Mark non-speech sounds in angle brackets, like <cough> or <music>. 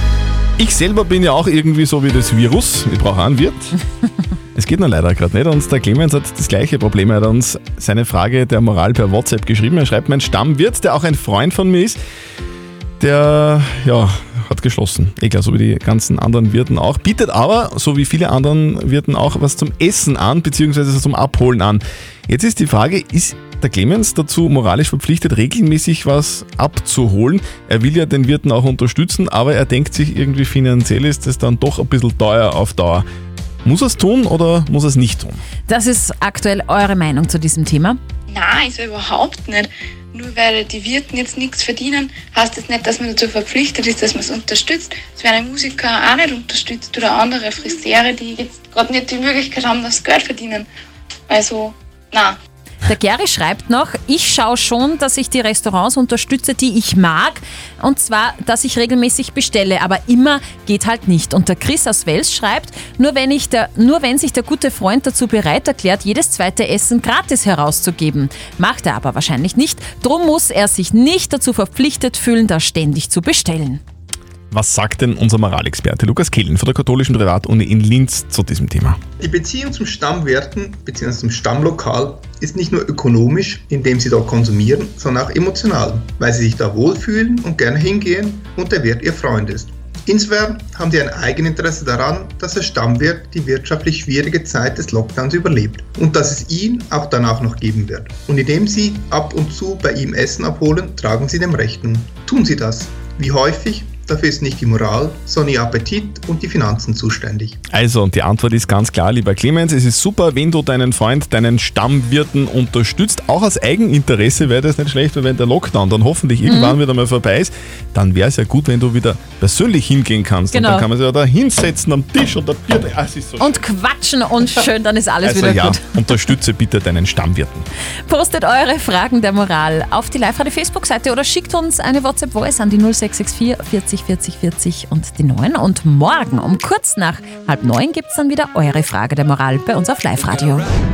Ich selber bin ja auch irgendwie so wie das Virus. Ich brauche einen Wirt. <laughs> Es geht nur leider gerade nicht. Und der Clemens hat das gleiche Problem. Er hat uns seine Frage der Moral per WhatsApp geschrieben. Er schreibt, mein Stammwirt, der auch ein Freund von mir ist, der ja, hat geschlossen. Klar, so wie die ganzen anderen Wirten auch. Bietet aber, so wie viele anderen Wirten auch, was zum Essen an, beziehungsweise zum Abholen an. Jetzt ist die Frage, ist der Clemens dazu moralisch verpflichtet, regelmäßig was abzuholen? Er will ja den Wirten auch unterstützen, aber er denkt sich irgendwie finanziell ist das dann doch ein bisschen teuer auf Dauer. Muss er es tun oder muss er es nicht tun? Das ist aktuell eure Meinung zu diesem Thema. Nein, ist er überhaupt nicht. Nur weil die Wirten jetzt nichts verdienen, heißt das nicht, dass man dazu verpflichtet ist, dass man es unterstützt. Es werden Musiker auch nicht unterstützt oder andere Friseure, die jetzt gerade nicht die Möglichkeit haben, das Geld verdienen. Also, na. Der Gary schreibt noch, ich schaue schon, dass ich die Restaurants unterstütze, die ich mag. Und zwar, dass ich regelmäßig bestelle. Aber immer geht halt nicht. Und der Chris aus Wels schreibt, nur wenn, ich der, nur wenn sich der gute Freund dazu bereit erklärt, jedes zweite Essen gratis herauszugeben. Macht er aber wahrscheinlich nicht. Drum muss er sich nicht dazu verpflichtet fühlen, da ständig zu bestellen. Was sagt denn unser Moralexperte Lukas Kehlen von der Katholischen Privatuni in Linz zu diesem Thema? Die Beziehung zum Stammwirten bzw. zum Stammlokal ist nicht nur ökonomisch, indem sie dort konsumieren, sondern auch emotional, weil sie sich da wohlfühlen und gerne hingehen und der Wirt ihr Freund ist. Insofern haben sie ein Eigeninteresse daran, dass der Stammwirt die wirtschaftlich schwierige Zeit des Lockdowns überlebt und dass es ihn auch danach noch geben wird. Und indem sie ab und zu bei ihm Essen abholen, tragen sie dem Rechnung. Tun sie das. Wie häufig Dafür ist nicht die Moral, sondern ihr Appetit und die Finanzen zuständig. Also, und die Antwort ist ganz klar, lieber Clemens, es ist super, wenn du deinen Freund, deinen Stammwirten unterstützt. Auch aus Eigeninteresse wäre das nicht schlecht, weil wenn der Lockdown dann hoffentlich irgendwann wieder mal vorbei ist, dann wäre es ja gut, wenn du wieder persönlich hingehen kannst. Genau. Und dann kann man sich ja da hinsetzen am Tisch und der Bier. Ah, so Und quatschen und schön, dann ist alles also wieder ja, gut. <laughs> unterstütze bitte deinen Stammwirten. Postet eure Fragen der Moral auf die Live-Radio Facebook-Seite oder schickt uns eine WhatsApp-Voice an die 0664 40 40 40 und die 9. Und morgen um kurz nach halb neun gibt es dann wieder eure Frage der Moral bei uns auf Live-Radio.